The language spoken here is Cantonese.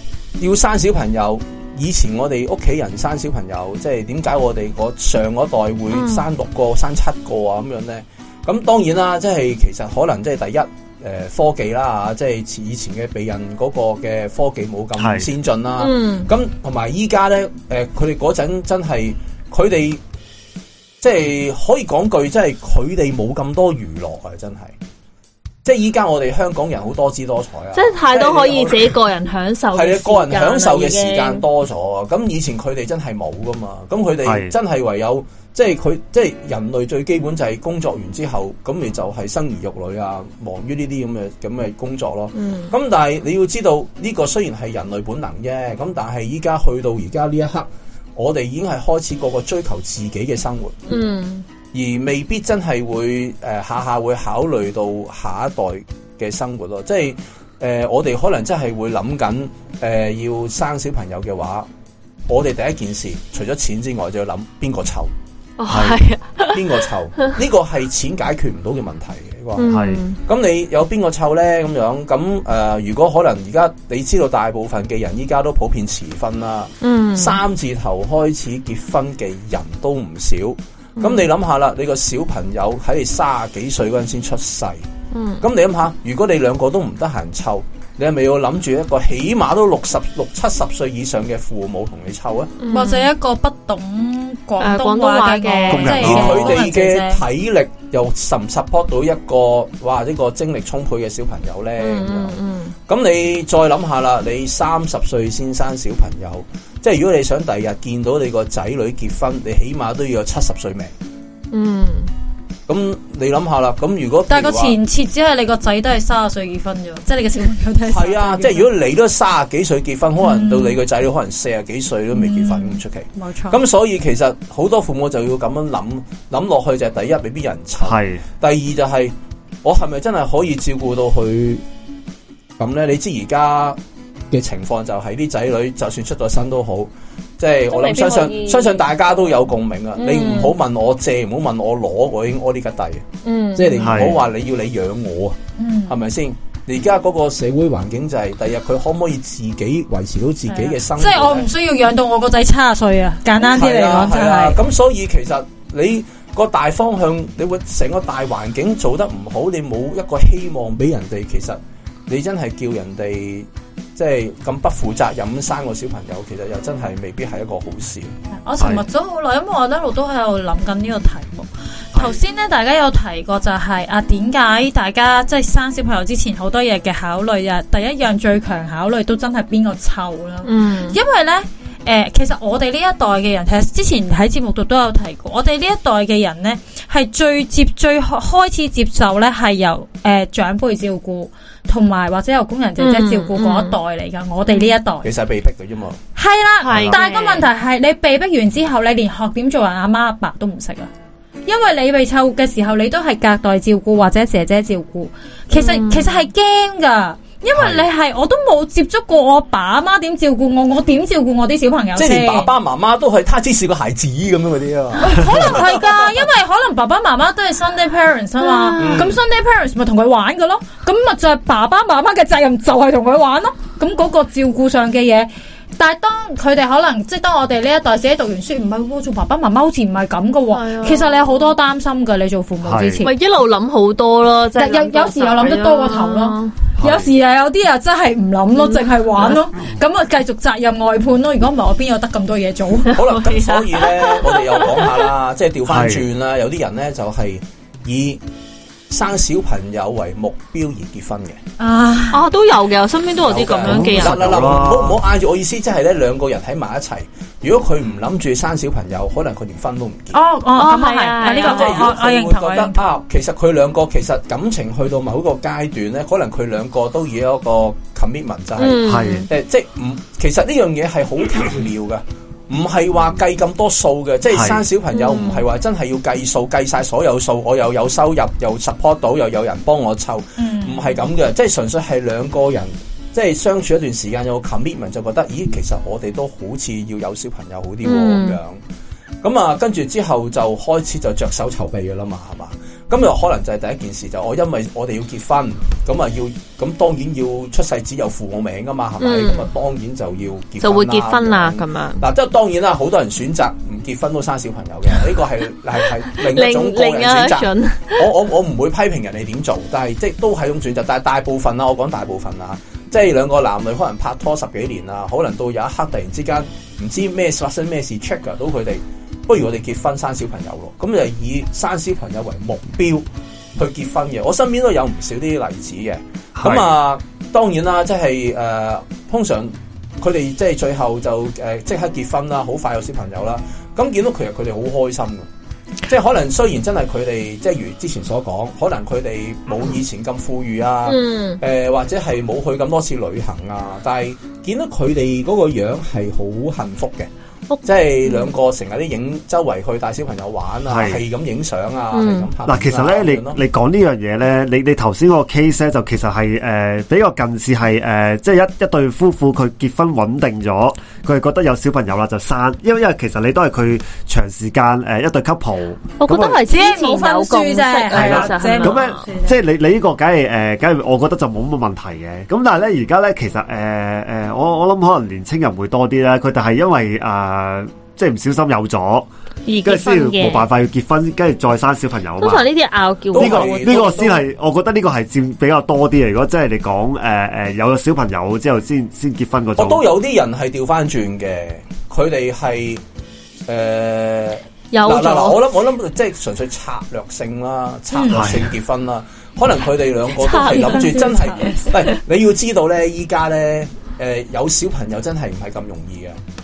要生小朋友，以前我哋屋企人生小朋友，即係點解我哋嗰上嗰代會生六個、生七個啊咁樣咧？咁當然啦，即係其實可能即係第一。誒、科技啦嚇，即係以前嘅避孕嗰個嘅科技冇係咁先進啦。嗯咁同埋依家咧，誒佢哋嗰陣真係佢哋即係可以講句，即係佢哋冇咁多娛樂啊！真係，即係依家我哋香港人好多姿多彩啊！即係太多可以自己個人享受係嘅你個人享受嘅時間間啦多咗啊！咁以前佢哋真係冇噶嘛，咁佢係哋真係唯有即係佢即係人類最基本就係工作完之後，咁你就係生兒育女啊，忙於呢啲咁嘅咁嘅工作咯。嗯咁但係你要知道呢、個雖然係人類本能啫，咁但係依家去到而家呢一刻，我哋已經係開始個個追求自己嘅生活，已經嗯而未必真係會誒、呃下下會考慮到下一代嘅生活咯。即係誒、呃我哋可能真係會諗緊誒要生小朋友嘅話，我哋第一件事除咗錢之外，就要諗邊個湊，哦係啊邊個湊，呢個係錢解決唔到嘅問題嘅。呢個係嗯係咁你有邊個湊呢？咁樣咁誒、呃如果可能而家你知道大部分嘅人依家都普遍遲婚啦，嗯三字頭開始結婚嘅人都唔少。嗯咁你諗下啦，你個小朋友喺你卅幾歲嗰陣先出世，咁嗯你諗下，如果你兩個都唔得閒湊，你係咪要諗住一個起碼都六十六七十歲以上嘅父母同你湊啊？嗯啊或者一個不懂廣東話嘅我，誒廣東即話嘅係而係哦佢工哋人姐姐。嘅體力又 support 唔 support 到一個哇呢、個精力充沛嘅小朋友呢？咁樣嗯嗯嗯咁你再諗下啦，你三十歲先生小朋友，即係如果你想第日見到你個仔女結婚，你起碼都要有七十歲命。嗯咁你諗下啦，咁如果但係個譬如話前設只係你個仔都係卅歲結婚啫，即係你嘅小朋友都係30歲嗯係啊，結婚即係如果你都三十幾歲結婚，可能到你個仔女可能四十幾歲都未結婚，唔出奇。冇錯。咁所以其實好多父母就要咁樣諗諗落去，就係第一未必有人湊，係第二就係、我係咪真係可以照顧到佢咁呢？你知而家嘅情況就係啲仔女就算出咗身都好，即係我諗都未必可相以信相信大家都有共鳴啊！嗯你唔好問我借，唔好問我攞，我已經屙呢吉底，嗯即係你唔好係話你要你養我啊，嗯係咪先？你而家嗰個社會環境就係、第日佢可唔可以自己維持到自己嘅啊生活即呢？係我唔需要養到我個仔七十歲啊，簡單啲嚟講就係啊係。咁、所以其實你個大方向，你會成個大環境做得唔好，你冇一個希望俾人哋，其實你真係叫人哋即係咁不負責任咁生個小朋友，其實又真係未必係一個好 事。我沉默咗好耐，因為我一路都喺度諗緊呢個題目。頭先咧，大家有提過就係、啊，點解大家即係生小朋友之前好多嘢嘅考慮啊？第一樣最強考慮都真係邊個湊啦。嗯因為咧，誒、其實我哋呢一代嘅人，其實之前喺節目度都有提過，我哋呢一代嘅人呢，係最接最開開始接受呢，係由誒、呃、長輩照顧，同埋或者由工人姐姐照顧嗰嗯一代嚟㗎。我哋呢一代其實係被逼嘅啫嘛，係啦，係嘅但係個問題係你被逼完之後，你連學點做人阿媽阿爸都唔識啊！因為你被湊嘅時候，你都係隔代照顧或者姐姐照顧，其實、嗯其實係驚噶，因為你係我都冇接觸過我阿爸阿媽點照顧我，我點照顧我啲小朋友即係先？連爸爸媽媽都係他只是個孩子咁樣嗰啲 啊。可能係噶，因為可能爸爸媽媽都係 Sunday parents 啊嘛，咁 Sunday parents 咪同佢玩嘅咯，咁咪就係爸爸媽媽嘅責任就係同佢玩咯，咁嗰個照顧上嘅嘢。但係當佢哋可能即係當我哋呢一代自己讀完書，唔係喎，做爸爸媽媽好似唔係咁嘅係啊喎。其實你有好多擔心嘅，你做父母之前咪，一路諗好多咯，即係有有時又諗得多過頭咯。有啊嗯時又有啲又真係唔諗咯，淨係玩咯。咁啊，繼續責任外判咯。如果唔係，我邊有得咁多嘢做？啊 好啦，咁所以咧，我哋又講下啦，即係調翻轉啦，有啲人咧就係以生小朋友為目標而結婚嘅。啊，啊都有嘅，我身邊都哦有啲咁樣嘅有人㗎。嗱嗱嗱唔好唔好嗌住我意思，即係咧兩個人喺埋一齊，如果佢唔諗住生小朋友，可能佢連婚都唔結。哦哦，咁啊係啊係，嗱呢係啊個即係我如我果我佢認會同我認覺同得啊，其實佢兩個其實感情去到某一個階段咧，可能佢兩個都要有一個 commitment，就係、嗯，係誒，即係唔，其實呢樣嘢係好奇妙嘅，唔係話計咁多數嘅，即係係生小朋友唔嗯係話真係要計數，計晒所有數，我又有收入，又 support 到，又有人幫我湊，嗯唔係咁嘅，即係純粹係兩個人。即係相處一段時間有個 commitment 就覺得，咦，其實我哋都好似要有小朋友好啲喎咁嗯樣。咁啊，跟住之後就開始就着手籌備嘅啦嘛，係嘛？咁又可能就係第一件事就我因為我哋要結婚，咁啊要咁當然要出世紙有父母名噶嘛，係咪？嗯咁啊、當然就要結婚就會結婚啦咁咁樣樣。嗱，即係當然啦，好多人選擇唔結婚都生小朋友嘅，呢個係係係另一種 另個另人一選擇。種，我我我唔會批評人哋點做，但係即係都係一種選擇。但係大部分啦，我講大部分啦，即係兩個男女可能拍拖十幾年啊啦，可能到有一刻突然之間唔知咩發生咩事 check 到佢哋，不如我哋結婚生小朋友咯。咁就以生小朋友為目標去結婚嘅。我身邊都有唔少啲例子嘅。咁啊，當然啦，即係誒、呃通常佢哋即係最後就誒即、刻結婚啦，好快有小朋友啦。咁見到其實佢哋好開心嘅，即係可能雖然真係佢哋即係如之前所講，可能佢哋冇以前咁富裕啊。嗯，誒、或者係冇去咁多次旅行啊，但係見到佢哋嗰個樣係好幸福嘅屋，即係兩個成日啲影周圍去帶小朋友玩啊，係係咁影相啊，係嗯咁拍片啊。嗱，其實咧，咁樣你咯你講呢樣嘢咧，你你頭先嗰個 case 咧，就其實係誒、呃比較近似係誒、呃即係一一對夫婦佢結婚穩定咗，佢係覺得有小朋友啦就生，因為因為其實你都係佢長時間誒、呃一對 couple，我覺得係之只係前冇有分共書識啫啊係啦其實即係係冇咁嘛咧，即係你你呢個梗係誒，梗係我覺得就冇乜問題嘅。咁但係咧，而家咧其實誒誒、呃我我諗可能年青人會多啲啦。佢哋係因為誒、呃即係唔小心有咗，而跟住結先婚冇辦嘅。法要結婚，跟住再生小朋友啊通嘛。常呢啲拗撬呢、個都係呢、個先係，我覺得呢個係佔比較多啲嘅。如果真係你講誒誒有咗小朋友之後先先結婚嗰我種，都有啲人係調翻轉嘅，佢哋係呃誒有嗱嗱嗱，咗嗯我諗我諗即係純粹策略性啦，策略性結婚啦，可能佢哋兩個都 係諗住真係，唔係你要知道咧，依家咧誒有小朋友真係唔係咁容易嘅。